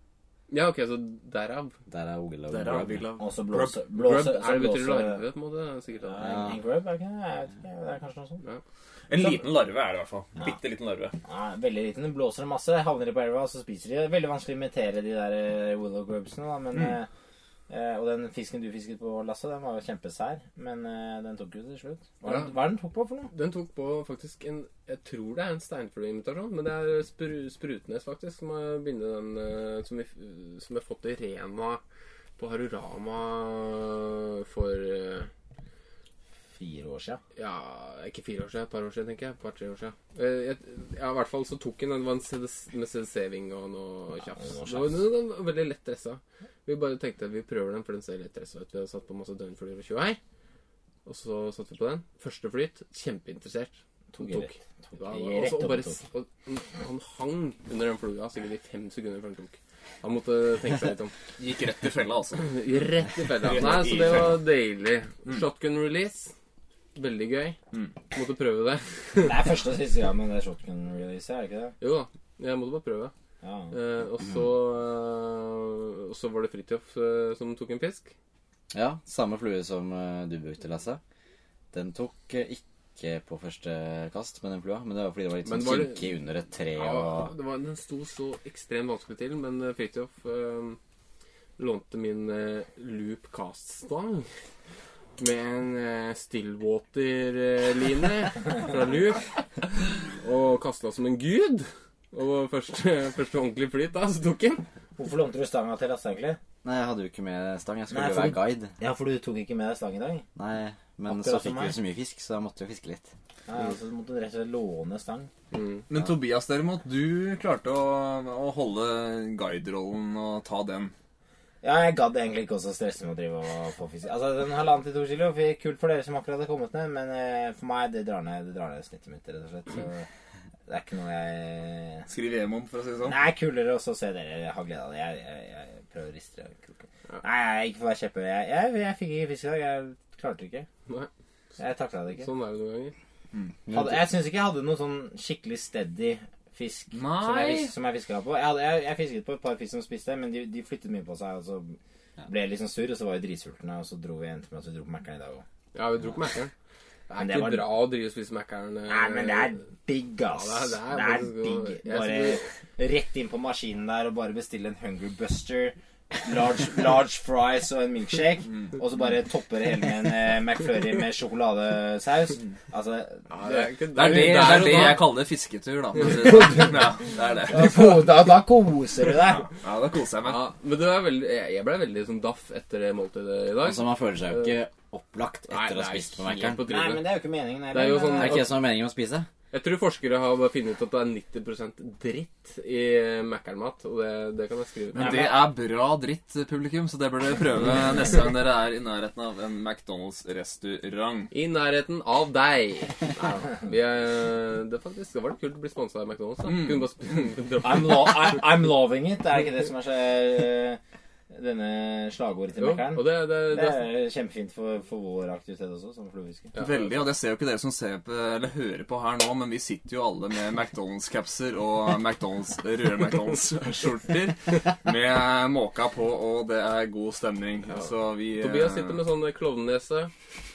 Ja, ok, så derav. Der er willow Der er grub. vi glad. Og så blåser Grub blåser- så er det betyr blåser- larve, på en måte. Sikkert. Ja, Ja. En grub, er det ikke det? Jeg vet ikke, det er kanskje noe sånt. En liten larve er det i hvert fall. Bitte liten larve. Nei, veldig liten. Den blåser masse, havner de på elva, og så spiser de. Veldig vanskelig å imitere de der eh, willow grubsene, da, men eh, eh, Og den fisken du fisket på, Lasse, den var jo kjempesær, men eh, den tok jo til slutt. Hva er Ja. den- hva er den tok på for noe? Den tok på faktisk en Jeg tror det er en steinflueimitasjon, men det er spru, Sprutnes, faktisk, som har bindet den eh, som vi, f- som vi har fått i Rema på Harurama for eh, Fire år siden. ja, ikke fire år siden, et par år siden, tenker jeg. Et par-tre år siden. Eh, Jeg, ja, i hvert fall så tok hun den. Det var en CD, med CD-saving og noe tjafs. noe Det var, den var veldig lett dressa. Vi bare tenkte at vi prøver den, for den ser lett dressa ut. Vi hadde satt på masse døgnflyer og tjuvei. Og så satte vi på den. Første flyt. Kjempeinteressert. Tok Tok. rett. Tok Ja, i og rett så opp bare, og tok. og han hang under den flua sikkert i fem sekunder før han tok. Han måtte tenke seg litt om. Gikk rett i fella, altså. Rett i fella. Rett Nei, i Mm. så det var deilig. Shotgun release. Veldig gøy. Måtte prøve det. Det er første og siste gang med det shotgun-releaset, er det ikke det? Jo da. Jeg måtte bare prøve. Ja. Eh, og så eh, Og så var det Fridtjof eh, som tok en fisk. Ja, samme flue som eh, du brukte, Lasse. Den tok eh, ikke på første kast med den flua, men det var fordi det var litt Men sånn var det- kinkig under et tre Ja, og det var, den sto så ekstremt vanskelig til, men eh, Fridtjof eh, lånte min eh, loop cast-stang med en eh, Stillwater-line fra loop og kasta som en gud. Og første, første ordentlig flyt da, så tok han. Hvorfor lånte du stanga til Lasse, egentlig? Nei, jeg hadde jo ikke med stang. Jeg skulle Nei, jo for være du- guide. Ja, for du tok ikke med deg stang i dag? Nei, men Akkurat så som fikk vi meg. jo så mye fisk, så jeg måtte jo fiske litt. Ja, så du måtte rett og slett låne stang. Mm, Men Tobias, derimot, du klarte å, å holde guiderollen og ta den. Ja, jeg gadd egentlig ikke også stresse med å drive og få fisk. Altså, den halvannen til to kilo fi- kult for dere som akkurat har kommet ned, men eh, for meg, det drar ned, det drar ned snittet mitt, rett og slett. Så det er ikke noe jeg Skriv hjem om, for å si det sånn. Nei, kulere også å se dere ha glede av det. Jeg, jeg, jeg prøver å riste det. kroken. Nei, nei, ikke for å være kjepphøy. Jeg, jeg, jeg fikk ikke fisk i dag. Jeg klarte det ikke. Nei. Jeg takla det ikke. Sånn er det noen ganger. Hadde, jeg syns ikke jeg hadde noen sånn skikkelig steady fisk som jeg, Nei. fis- som jeg fiska på. Jeg, hadde, jeg, jeg fisket på et par fisk som spiste, men de, de flyttet mye på seg. Og så ble jeg liksom sur, og så var vi dritsultne, og så dro vi endte med at vi dro på Mækkern i dag òg. Ja, vi dro på Mækkern. Det er Men det ikke var- bra å drive og spise Mækkern. eh, Nei, men det er digg, ass. Ja, det det er- er, det er faktisk- digg. jeg Bare skulle- rett inn på maskinen der og bare bestille en Hunger Buster. Large, large fries og en milkshake. Og så bare topper det hele med en eh, McFlurry med sjokoladesaus. Altså Ja, det er ikke Det er det, det, der er og det da. jeg kaller fisketur, da. for å si det sånn. Ja, det er det. da, ko- da, da koser du deg. Ja, da koser jeg meg. Ja, men det var veldig, jeg jeg ble veldig sånn daff etter det måltidet i dag. Altså, man føler seg jo ikke opplagt Nei, etter å det ha er spist på helt Mækkern. på Er trynet. Nei, men det er jo ikke meningen. heller, Det er jo men, sånn- eh, det ikke det som er meningen med å spise? Jeg tror forskere har bare funnet ut at det er 90 dritt i Mækkern-mat. Og det, det kan jeg skrive Men ut. det er bra dritt, publikum, så det bør dere prøve neste gang dere er i nærheten av en McDonald's-restaurant. I nærheten av deg. Nei, vi er, det er faktisk det var litt kult å bli sponsa av McDonald's. Da. Kunne bare sp- droppe I'm, lo I, I'm loving it. Er det ikke det som er så, eh, denne slagordet til Jo, Mækkern? og det, det, Det det, sånn- er kjempefint for, for vår aktivitet også, som fluefisker. Veldig, og det ser jo ikke dere som ser på, eller hører på her nå, men vi sitter jo alle med McDonald's-capser og McDonald's, røde McDonald's-skjorter med måka på, og det er god stemning. Så vi eh, Tobias sitter med sånn klovnenese.